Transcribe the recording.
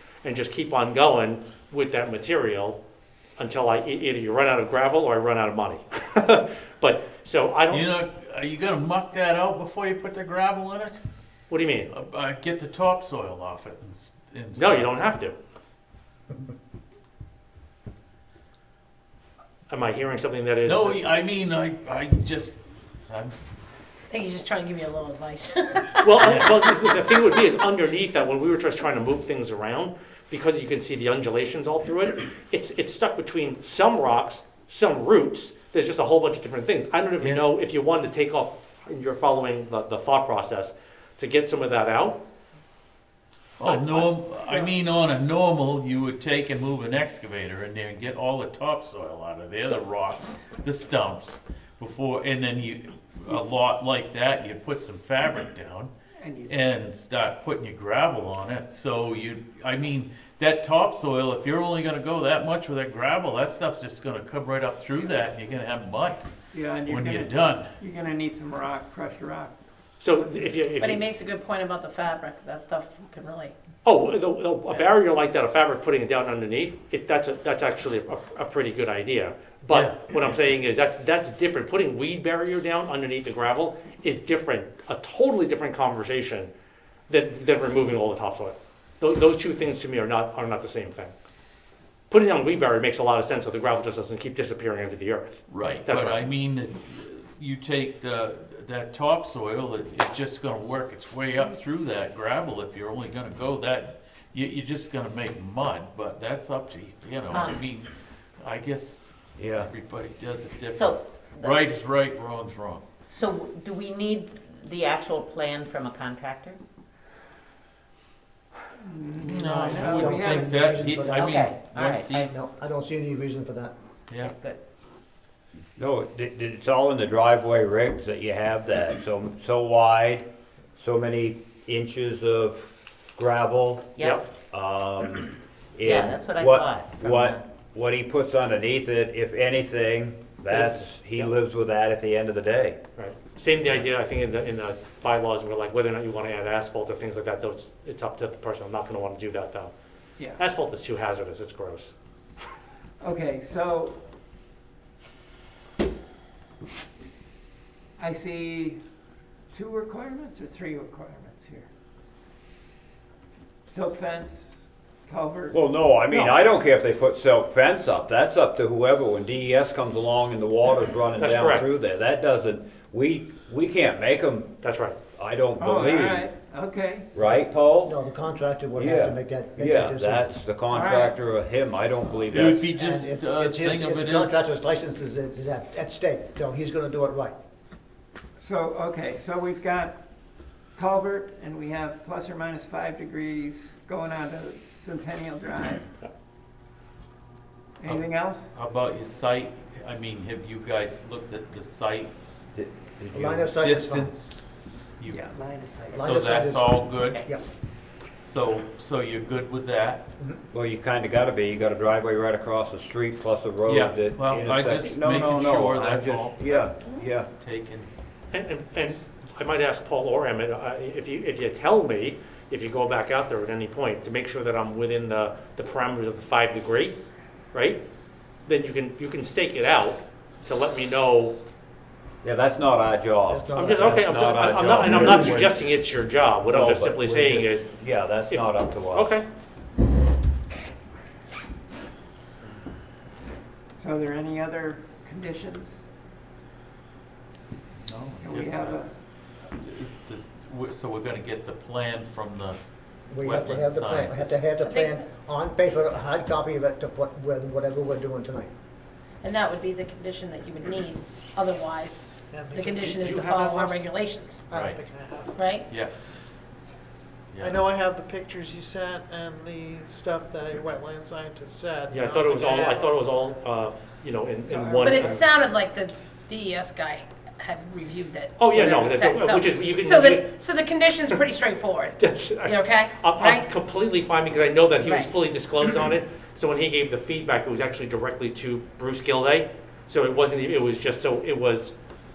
and just keep on going with that material until I, e- either you run out of gravel or I run out of money. But, so I You don't, know, are you gonna muck that out before you put the gravel in it? what do you mean? Uh, uh, get the topsoil off it and, s- and No, stuff. you don't have to. Am I hearing something that is? No, I mean, I, I just, I'm, I think he's just trying to give you a little advice. Well, I- well, the- the thing would be is underneath that, when we were just trying to move things around, because you can see the undulations all through it, it's, it's stuck between some rocks, some roots, there's just a whole bunch of different things. I don't even Yeah. know if you wanted to take off, you're following the, the thought process, to get some of that out. I- I- on oh, norm, I mean, on a normal, you would take and move an excavator in there and get all the topsoil out of there, the rocks, the stumps, before, and then you, a lot like that, you put some fabric down and start putting your gravel on it, so you, I mean, that topsoil, if you're only gonna go that much with that gravel, that stuff's just gonna come right up through that, and you're gonna have mud Yeah, and you're when you're gonna, done. you're gonna need some rock, crushed rock. So if you, if But he you, makes a good point about the fabric, that stuff can really, oh, the- the- a barrier like that, a fabric putting it down underneath, it, that's, a- that's actually a, a pretty good idea. But what I'm saying is that's, that's different. Putting weed barrier down underneath the gravel is different, a totally different conversation than, than removing all the topsoil. Those, those two things to me are not, are not the same thing. Putting down weed barrier makes a lot of sense, so the gravel just doesn't keep disappearing under the earth. Right, That's but right. I mean, you take the, that topsoil, it, it's just gonna work its way up through that gravel if you're only gonna go that, you, you're just gonna make mud, but that's up to, you you know, I Ah. mean, I guess everybody does it different. So, Right is right, wrong's wrong. so do we need the actual plan from a contractor? No, I I don't wouldn't think think we that, have he- any I mean, Okay, all once right, he, No, I don't see any reason for that. yeah, Good. No, it- it- it's all in the driveway rigs that you have that, so, so wide, so many inches of gravel. Yep, Um, Yeah, and that's what I thought from What, the- what he puts underneath it, if anything, that's, he Yep. lives with that at the end of the day. Right. Same the idea, I think, in the, in the bylaws, we're like, whether or not you want to add asphalt or things like that, those, it's up to the person. I'm not going to want to do that, though. Yeah, Asphalt is too hazardous, it's gross. okay, so. I see two requirements or three requirements here. Silk fence, culvert, Well, no, I mean, No. I don't care if they put silk fence up, that's up to whoever, when DES comes along and the water's running That's down correct. through there, that doesn't, we, we can't make them, That's right. I don't oh, all believe, right, okay, right, Paul? No, the contractor would have Yeah. to make that, make that Yeah, decision. that's the contractor or him, I don't believe it would that. be And just, it's- uh, it's his- thing of It's it the is, contractor's license is, is at, at stake, so he's gonna do it right. so, okay, so we've got culvert and we have plus or minus five degrees going on to Centennial Drive. Anything else? how about your site, I mean, have you guys looked at the site? Did- did The you- Line of sight is fine. Distance? You- Yeah. Line of sight. So that's all good? Yeah, So, so you're good with that? Well, you kinda gotta be, you got a driveway right across the street plus a road Yeah, that well, I intersects. just No, no, making no, sure I that's just- all. Yeah, yeah. Taken, And, and, and I might ask Paul or Emmett, uh, if you, if you tell me, if you go back out there at any point, to make sure that I'm within the, the parameters of the five degree, right? Then you can, you can stake it out to let me know. Yeah, that's not our that's job. not I'm our just, job. okay, I'm, Not our I'm not, and I'm job. not suggesting it's your job. What I'm No, just but simply we're saying is, just- Yeah, that's if- not up to us. okay, So are there any other conditions? no, Can I we guess have a, that's, if this- we- so we're gonna get the plan from the, We have to Wetland have the plan, we have to have the I think- plan on paper, a hard copy of it to put with whatever we're doing tonight. and that would be the condition that you would need, otherwise, Yeah, but the you- condition you is to have follow that our one? regulations, I Right. don't think I have. right? yeah. Yeah. I know I have the pictures you sent and the stuff that your wetland scientist said. yeah, I thought it was all, I thought it was all, uh, you know, in, in one. But it sounded like the DES guy had reviewed that. Oh, yeah, no, whatever it that- said, so- which is- you can- So you the, so the condition's pretty straightforward, Yes, I- you okay? I'm, I'm Right? completely fine because I know that he was Right. fully disclosed on it. So when he gave the feedback, it was actually directly to Bruce Gilday. So it wasn't, even- it was just so, it was